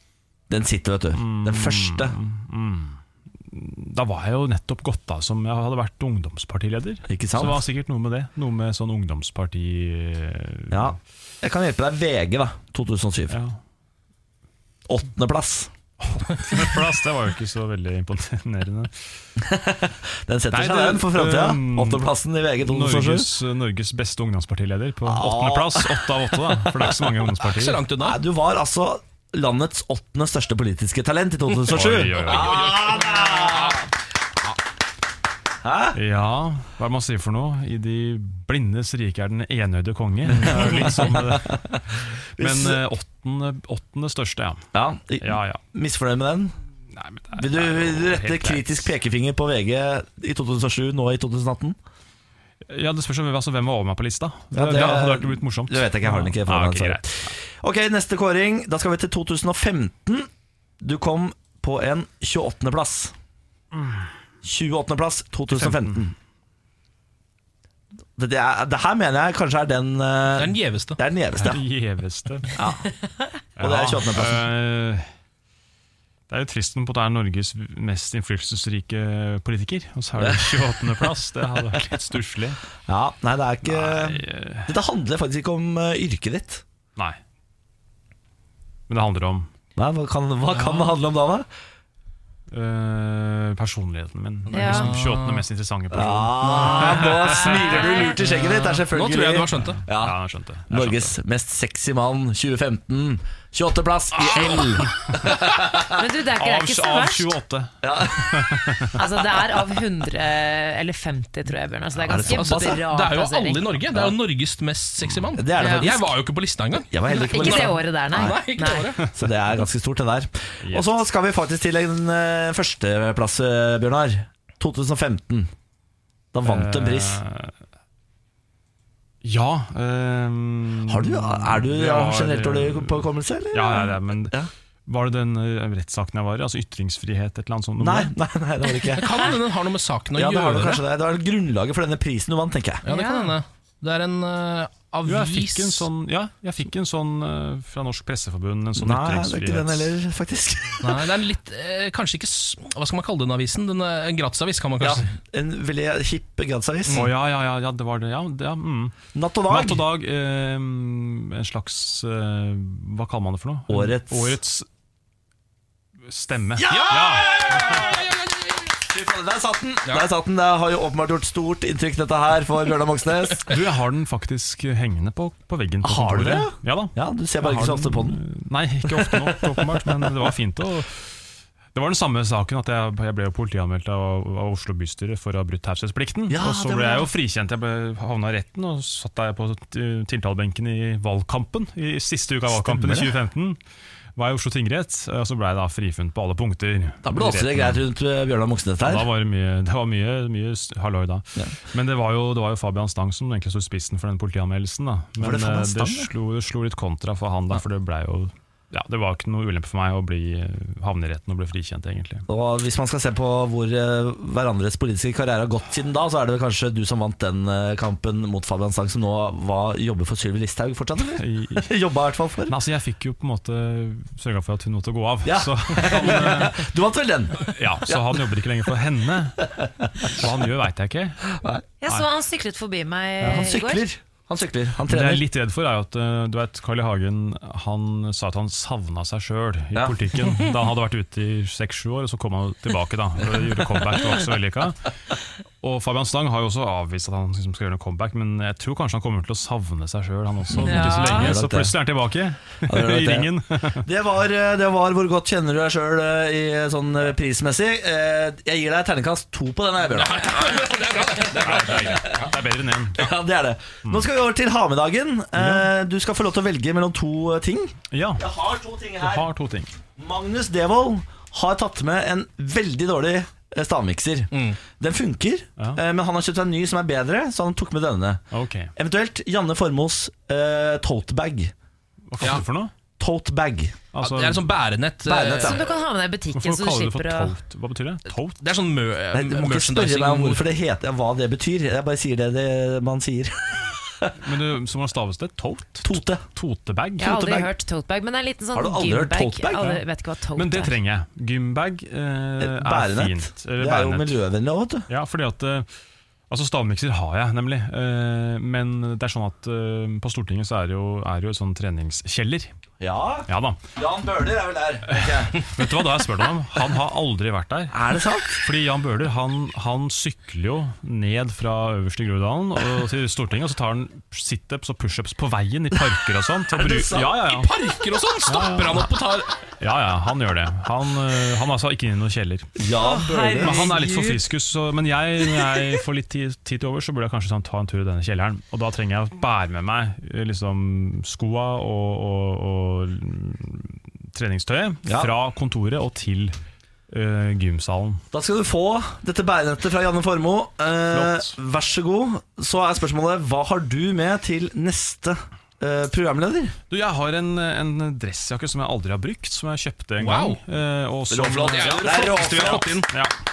Den sitter, vet du. Den første. Mm. Da var jeg jo nettopp gått av som Jeg hadde vært ungdomspartileder. Ikke Så sant? det var sikkert noe med det. Noe med sånn ungdomsparti... Ja. Jeg kan hjelpe deg. VG, da. 2007. Ja. Åttendeplass. Plass, det var jo ikke så veldig imponerende. Den setter Nei, seg, det- den, for framtida. øhm, Åttendeplassen i VG 2007. Norges, eh, Norges beste ungdomspartileder på åttendeplass. Åtte av åtte, da. For det er ikke så mange Ikke så ungdomspartier. langt unna. Nei, du var altså landets åttende største politiske talent i 2007. Oi, oi, oi. Hæ? Ja, hva er det man sier for noe? I de blindes rike er den enøyde konge. Det er jo litt sånn, eh, men eh, åttende, åttende største, ja. Ja, Ja, ja. Misfornøyd med den? Nei, men det er- Vil du, vil du det er jo rette helt greit. kritisk pekefinger på VG i 2007, nå i 2018? Ja, Det spørs jo hvem- altså, hvem var over meg på lista. Det, Ja, det- det, hadde vært blitt morsomt. Det vet jeg ikke, jeg har den ikke Ja, foran ok, meg. greit. sorry. ok, neste kåring. Da skal vi til 2015. Du kom på en 28. plass. 28. plass 2015. Det, det, er, det her mener jeg kanskje er den eh, Det er den gjeveste. Det er den gjeveste. Det gjeveste. Og det er 28. plassen. Eh, Det er jo trist om på at det er Norges mest innflytelsesrike politiker, og så er det 28. plass. Det hadde vært litt stusslig. Ja, nei, det er ikke Nei, eh, Dette handler faktisk ikke om eh, yrket ditt. nei. Men det handler om Nei, hva kan, hva kan det handle om da, da? eh, personligheten min. Den Ja. liksom 28. mest interessante personen. Ah, nå smiler du lurt i skjegget ditt. Det er Nå selvfølgelig tror jeg du har skjønt det. Ja. Ja, jeg skjønte. Jeg skjønte. Norges mest sexy mann 2015. 28. plass Ah. i L. Men du, det er ikke, det er Av, ikke så av verst. 28. Altså, det er av 100 eller 50, tror jeg, Bjørn. Altså, det er Er altså, det ganske såpass, ja? bra Det er jo plassering. alle i Norge. Det er jo Norges mest sexy mann. Det er det Ja. faktisk. Jeg var jo ikke på lista engang. Jeg var heller ikke på Ikke det lista. året der, nei. Nei, ikke det året. Så det er ganske stort, det der. Og så skal vi faktisk til en eh, førsteplass, eh, Bjørnar. 2015. Da vant du en pris. Eh, ja. eh, Har du, er du det av var- generelt dårlig på hukommelse, eller? eh, Ja, ja, det er, men Ja. var det den eh, rettssaken jeg var i? Altså ytringsfrihet, et eller annet sånt? noe? Nei, nei, nei, det var det ikke. Kan hende den har noe med saken å Ja, det har du gjøre. kanskje det. Det var grunnlaget for denne prisen du vant, tenker jeg. Ja, det kan hende. Det er en eh, avis Jo, jeg fikk en sånn, ja, jeg fikk en sånn eh, fra Norsk Presseforbund. En sånn Nei, det er ikke den ytringsfrihets- heller, faktisk. Nei, det er en litt eh, Kanskje ikke s- Hva skal man kalle den avisen? Den, er en gratisavis, kan man Ja, kanskje si. en veldig kjipp gradsavis. Å ja, ja, ja, ja, det var det. Ja, det ja, mm. Natt og dag. Natt og dag. eh, en slags eh, Hva kaller man det for noe? Årets- Årets stemme. Fy faen, Der satt den! Der satt den, Det har jo åpenbart gjort stort inntrykk, dette her, for Bjørnar Moxnes. Du, jeg har den faktisk hengende på, på veggen. På Har du kontoret. det? Ja da. Ja, Du ser bare ikke så ofte på den. Nei, ikke ofte nok, åpenbart, men det var fint å det var den samme saken at jeg, jeg ble jo politianmeldt av, av Oslo bystyre for å ha brutt taushetsplikten. Ja, og så det ble var- jeg jo frikjent. Jeg ble havna i retten og satt der på t- tiltalebenken i valgkampen. I siste uka av valgkampen i 2015 var jeg i Oslo tingrett, og så ble jeg da frifunnet på alle punkter. Da blåser det I retten. greit rundt eh, Bjørnar Moxnes Ja, her. Da var det mye, det var mye, mye s- halloi da. Men det var, jo, det var jo Fabian Stang som egentlig sto i spissen for den politianmeldelsen. Da. Men Var det Fabian eh, Stang, ja? slo, det slo litt kontra for han, da, for det ble jo ja, Det var ikke noe ulempe for meg å bli eh, havne i retten og bli frikjent, egentlig. Og Hvis man skal se på hvor eh, hverandres politiske karriere har gått siden da, så er det vel kanskje du som vant den eh, kampen mot Fabian Stang, som nå var, jobber for Sylvi Listhaug fortsatt, eller? I, i, Jobba i hvert fall for. men altså, jeg fikk jo på en måte sørga for at hun måtte gå av. Ja. Så, han, eh, Du vant vel den? ja, så han jobber ikke lenger for henne. Hva han gjør, veit jeg ikke. Jeg så han syklet forbi meg Han Eh, i går. sykler. Han sykler, han Det jeg trener. er litt redd for, er jo at eh, du vet, Carl I. Hagen han sa at han savna seg sjøl i Ja. politikken. Da han hadde vært ute i seks-sju år, og så kom han tilbake. da og gjorde comeback, det var ikke så vellykka. Og Fabian Stang har jo også avvist at han liksom skal gjøre noe comeback, men jeg tror kanskje han kommer til å savne seg sjøl, han også. Ja. Ikke så lenge, Det er så det. plutselig er han tilbake det er det. i ringen. Det var, eh, det var hvor godt kjenner du deg sjøl sånn eh, prismessig. Eh, Jeg gir deg terningkast to på den her, Bjørnar. Det er bedre enn én. Ja, det er det. Nå skal vi over til ha-med-dagen. Eh, Du skal få lov til å velge mellom to eh, ting. Ja, Jeg har to ting du har to ting. Magnus Devold har tatt med en veldig dårlig eh, stavmikser. Den funker, Mm. Ja. eh, men han har kjøpt seg en ny som er bedre, så han tok med denne. Ok, Eventuelt Janne Formoes eh, totebag. Hva kaller du det for noe? Totebag. Altså, det er en sånn bærenett. eh, Bærenett, ja. Som du kan ha med deg i butikken, så hvorfor du kaller du det for slipper å tote? Hva betyr det? Tote? Det er sånn mø Nei, Du må ikke spørre meg om hvorfor det heter, ja, hva det betyr. Jeg bare sier det, det man sier. Men du, så hvordan staves det? Tote? Tote. Totebag? Jeg har aldri Totebag. hørt totebag, men det er en liten sånn Har du aldri hørt gymbag. totebag? Aldri, vet ikke hva tote Men det er. trenger jeg. Gymbag eh, er Bærenett. fint. Eller Det er jo bærenett. miljøvennlig òg, vet du. Ja, fordi at eh, Altså Stavmikser har jeg, nemlig. Eh, men det er sånn at eh, på Stortinget så er det jo, er det jo et sånn treningskjeller. Ja, Ja da. Jan Bøhler er vel der. Vet du hva da jeg spør deg om? Han har aldri vært der. Er det sant? Fordi Jan Bøhler han, han sykler jo ned fra øverste Groruddalen og til Stortinget, og så tar han situps og pushups på veien i parker og sånn sånt. Er det sant? Ja, ja, ja. Parker og sånn! Stopper han opp og tar ja, ja han gjør det. Han, eh, han er altså ikke inne i noen kjeller. Jan Bøhler. Men han er litt for friskus, så, men jeg, når jeg får litt tid, tid til over, så burde jeg kanskje sånn, ta en tur i denne kjelleren. Og da trenger jeg å bære med meg eh, liksom, skoa og, og, og mm, treningstøyet Ja. fra kontoret og til eh, gymsalen. Da skal du få dette bærenettet fra Janne Formoe. Eh, Flott. vær så god. Så er spørsmålet hva har du med til neste eh, programleder? Du, jeg har en, en dressjakke som jeg aldri har brukt, som jeg kjøpte en Wow. gang. eh, og som- Råflott. Ja, Det er flotteste vi har råflott. fått inn. Ja.